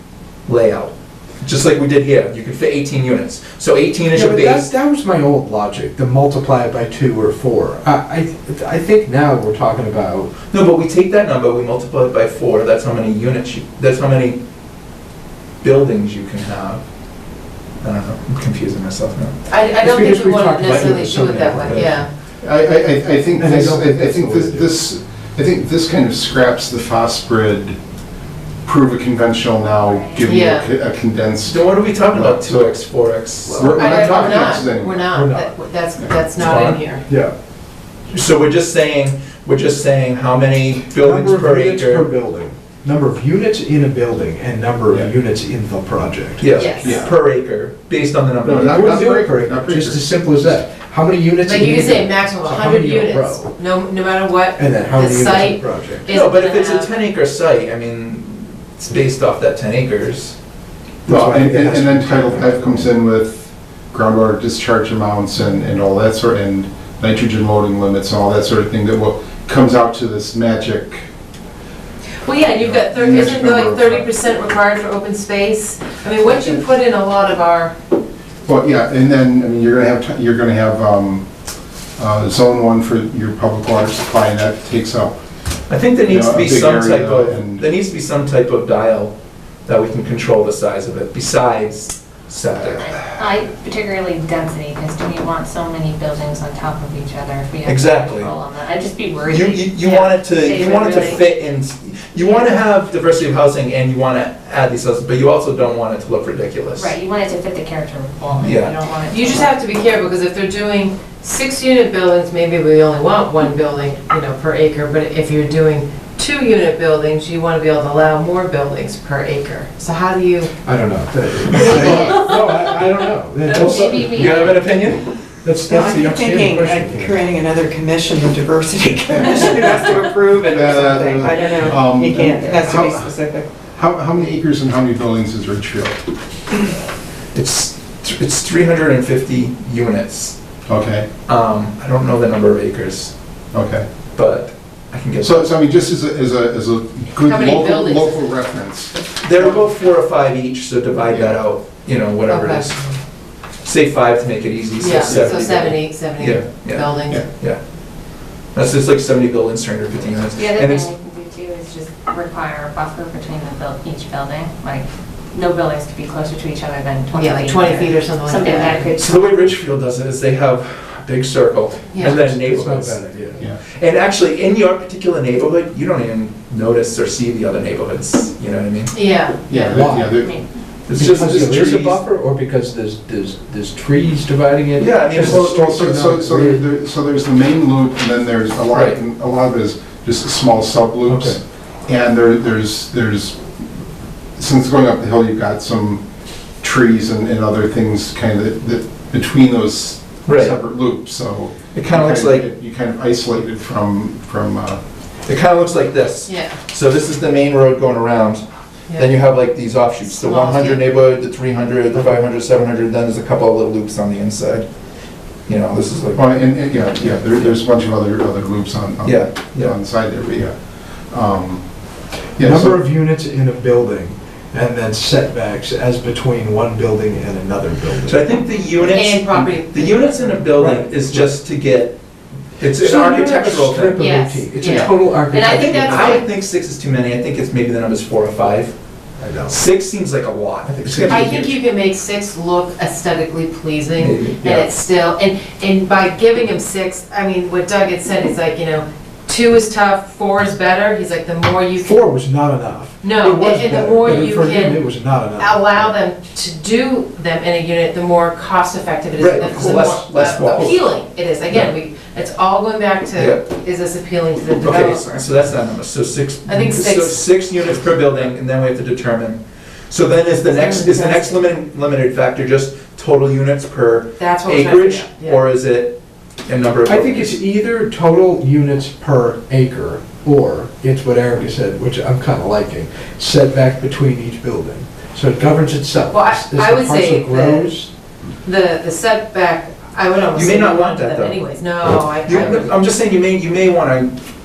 layout. Just like we did here, you could fit 18 units. So 18 is Yeah, your but that, base. that was my old logic, the multiply it by two or four. I, I, I think now we're talking about, No, but we take that number, we multiply it by 4, that's how many units, you- that's how many buildings you can have. I don't know, I'm confusing myself now. I, I Just don't think because we we've want talked to about necessarily doing do it that something way, yeah. I, I, I- I think And I this, don't I think I that's think the way this, to do it. this, I think this kind of scraps the FOSBRD, prove a conventional now, give you Yeah. a co- a condensed. Then what are we talking about, Right, so- 2x, 4x? We're- we're I- not I- talking about this We're anymore. not, We're That- that's, that's Fine. not in here. yeah. So we're just saying, we're just saying how many buildings Number per of units Per acre? building, number of units in a building and number Yeah. of units in the project. Yes. Yeah, Yeah. per acre, based on the number. No, of not- I units. wouldn't do it per- per acre, not per just acre. as simple as that. How many units? Like in you can a say building? maximum So how hundred many in a units, row? no, no matter what, And then how the many units in site the project? is No, but if gonna it's a have- ten acre site, I mean, it's based off that ten acres. That's Well, why I and, think it and has and to then be Title different. V comes in with groundwater discharge amounts and, and all that sort, and nitrogen loading limits and all that sort of thing that will, comes out to this magic. Well, yeah, you've got, thir- Huge isn't there number like of- thirty percent required for open space? I mean, once you put in a lot of our, Well, yeah, and then, I mean, you're gonna have, ti- you're gonna have, um, uh, zone one for your public water supply, and that takes up I think there needs to be Yeah, a big some area type of, and- there needs to be some type of dial that we can control the size of it besides septic. I particularly density, because do we want so many buildings on top of each other if we have Exactly. control on that? I'd just be You, worried. you you Yeah. want it to, Save you want it to everybody. fit in, you want to have diversity of housing and you want to add these houses, but you also don't want it to look ridiculous. Right, you want it to fit the character of the building. Yeah. You don't want it. you just have to be careful, because if they're doing six unit buildings, maybe we only want one building, you know, per acre, but if you're doing two unit buildings, you wanna be able to allow more buildings per acre. So how do you? I don't know. That- No, I, I don't know. That's also- Maybe we- You have an opinion? That's, that's the I'm outstanding thinking question. of creating another commission, the diversity commission, who has to approve it or Uh, something. I don't um, know. You can't, it has to be how- specific. How, how many acres and how many buildings is Ridgefield? It's, it's three hundred and fifty units. Okay, Um, I don't know the number of acres, okay. but I can get. So, so I mean, just as a, as a, as a good How many local, buildings? local reference. They're about four or five each, so divide that out, you know, whatever it is. Say five to make it easy, so Yeah, so seventy. seventy, seventy Yeah, yeah, buildings. yeah. yeah. That's just like seventy buildings, three hundred fifty units. The And other it's- thing we could do is just require a buffer between the buil- each building, like, no buildings could be closer to each other than twenty feet. Yeah, like 20 feet or something like Something that. that could. So the way Ridgefield does it is they have a big circle Yeah. and then It's not a neighborhoods. bad idea. Yeah. And actually, in your particular neighborhood, you don't even notice or see the other neighborhoods, you know what I mean? Yeah, Yeah, Yeah. they- yeah, I they- mean, It's just, Because just there is a trees. buffer, or because there's, there's, there's trees dividing it? Yeah, I mean, Just well, the streets So, are so, not so there- grid. there, so there's the main loop, and then there's a lot, Right. a lot of it is just small subloops. And there, there's, there's, since going up the hill, you've got some trees and, and other things kind of, that, between those Right. separate loops, so. It kinda looks like, it You kind of isolated from, from, uh, kinda looks like this. yeah. So this is the main road going around. Then you have like these offshoots, the Small, 100 yeah. neighborhood, the 300, the 500, 700, then there's a couple of little loops on the inside. You know, this is like, Well, and, and, yeah, yeah, there, there's a bunch of other, other loops on, on yeah, yeah. on the side there, but yeah. Um, Yeah, Number so, of units in a building, and then setbacks as between one building and another So I building. think the And units, property. the units in a building Right. is just to get, it's an So you're gonna have a architectural strip thing. of Yes, 18. It's a yeah. total And I think architectural. that's I fine. don't think six is too many, I think it's maybe the number's four or five. I know. Six seems like a lot. I think It's gonna be I think huge. you can make six look aesthetically pleasing, Maybe, and yeah. it's still, and, and by giving him six, I mean, what Doug had said, is like, you know, two is tough, four is better, he's like, the more you can, Four was not enough. no, It was and and better, the more but you For him, it can was not enough. allow them to do them in a unit, the more cost effective it is, Right, and of the course, more less uh, walls. appealing it is, again, we, it's all going back to, is this appealing to the Okay, developer? so so that's that number, so six. I think so six. Six units per building, and then we have to determine, so then is the next, is the next limited, limited factor just total units per That's what we're trying to acreage? figure out, yeah. Or is it a number of? I think it's buildings? either total units per acre, or it's what Erica said, which I'm kind of liking, setback between each building. So it governs itself. Well, I- As the I would say parcel grows, The, the setback, I would almost You may say not we want that, them though. anyways, no, I. I You- would- I'm just saying, you may, you may wanna